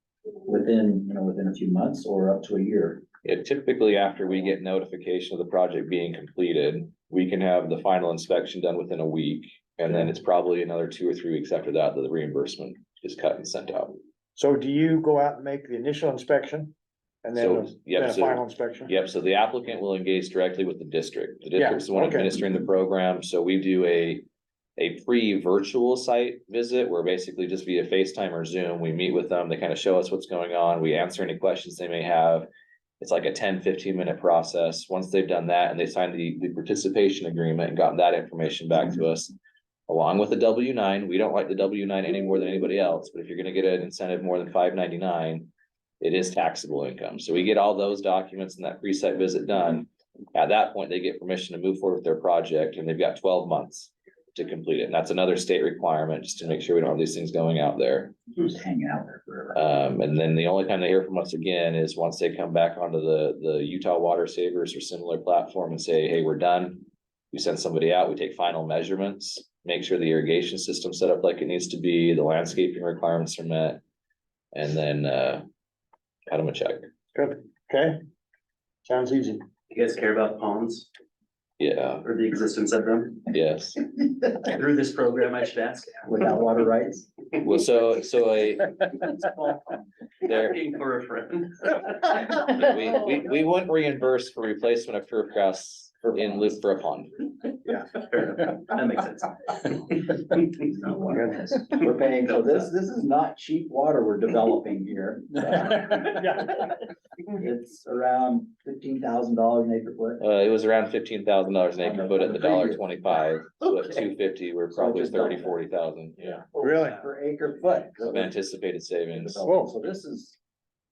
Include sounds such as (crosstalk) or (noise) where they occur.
Within, you know, within a few months or up to a year, Yeah, typically after we get notification of the project being completed, we can have the final inspection done within a week. And then it's probably another two or three weeks after that that the reimbursement is cut and sent out. so do you go out and make the initial inspection? And So, then, yeah, then a so final inspection? Yep, so the applicant will engage directly with the district. The Yeah, district's the one okay. administering the program, so we do a. A pre-virtual site visit where basically just via FaceTime or Zoom, we meet with them, they kind of show us what's going on, we answer any questions they may have. It's like a 10, 15 minute process. Once they've done that and they signed the, the participation agreement and gotten that information back to us. Along with the W nine, we don't like the W nine any more than anybody else, but if you're gonna get an incentive more than five ninety-nine it is taxable income. So we get all those documents and that pre-site visit done. At that point, they get permission to move forward with their project and they've got twelve months to complete it. And that's another state requirement, just to make sure we don't have these things going out there. just hanging out there forever. Um, and then the only time they hear from us again is once they come back onto the, the Utah Water Savers or similar platform and say, hey, we're done. We send somebody out, we take final measurements, make sure the irrigation system's set up like it needs to be, the landscaping requirements are met. And then, uh, cut them a check. Good, okay. Sounds easy. You guys care about ponds Yeah, or the existence of them? yes. Through this program, I should ask. Without water rights, Well, so, so (laughs) I, there, Looking for a friend. we, we, we wouldn't reimburse for replacement of turf grass in lieu for a pond. Fair enough. That makes sense. Not one. we're paying, so this, this is not cheap water we're developing (laughs) here. Yeah. It's around fifteen thousand dollars an acre foot. Uh, it was around fifteen thousand dollars an On the- acre foot on at the the dollar previous. twenty-five, so at Okay. two fifty, we're So probably just double thirty, that. forty thousand, yeah. Really? Per acre foot. So Of anticipated savings. So this is